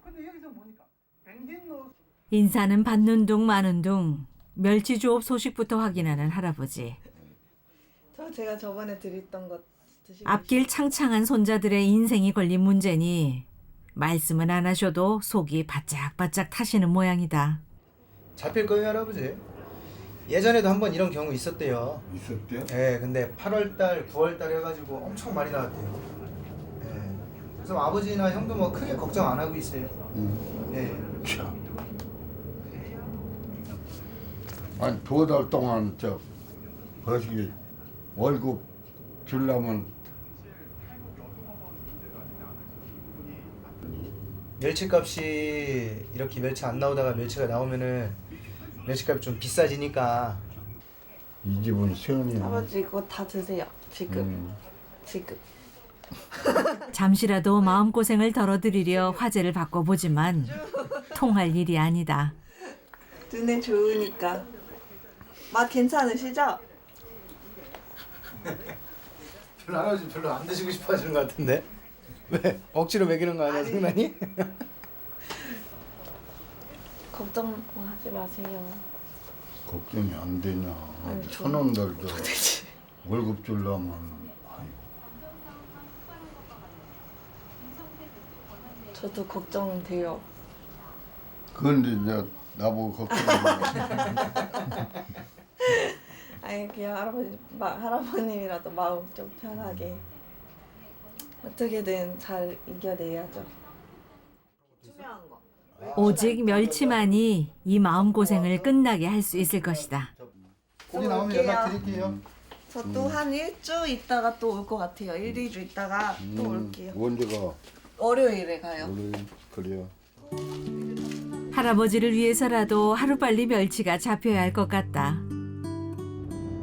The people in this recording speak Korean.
인사는 받는 둥 마는 둥 멸치 조업 소식부터 확인하는 할아버지. 저 제가 저번에 드렸던 것 앞길 창창한 손자들의 인생이 걸린 문제니 말씀은 안 하셔도 속이 바짝바짝 타시는 모양이다. 잡힐 거예요, 할아버지. 예전에도 한번 이런 경우 있었대요. 있었대? 예, 근데 8월 달, 9월 달 해가지고 엄청 많이 나왔대요. 예. 그래서 아버지나 형도 뭐 크게 걱정 안 하고 있어요. 응. 예. 참. 아니 두 달 동안 저 거시기 월급 줄라면 멸치값이 이렇게 멸치 안 나오다가 멸치가 나오면은 멸치값이 좀 비싸지니까 이 집은 시원이야. 할아버지 이거 다 드세요. 지금 음. 지금. 잠시라도 마음고생을 덜어드리려 화제를 바꿔보지만 통할 일이 아니다. 눈에 좋으니까. 맛 괜찮으시죠? 별로 할아버지 별로 안 드시고 싶어 하시는 것 같은데 왜 억지로 먹이는 거 아니야 아니. 승란이? 걱정 하지 마세요. 걱정이 안 되냐. 아니, 저- 천원들도 되지. 월급 줄라면 아이, 저도 걱정돼요. 그건 이제 나보고 걱정이 아니 그냥 할아버지 마, 할아버님이라도 마음 좀 편하게 어떻게든 잘 이겨내야죠. 투명한 거. 오직 멸치만이 이 마음고생을 끝나게 할 수 있을 것이다. 고기 나오면 연락 드릴게요 저 또 한 일주 있다가 또 올 것 같아요. 일, 이주 있다가 또 음, 올게요. 언제가 월요일에 가요. 월요일 그래요. 할아버지를 위해서라도 하루빨리 멸치가 잡혀야 할 것 같다.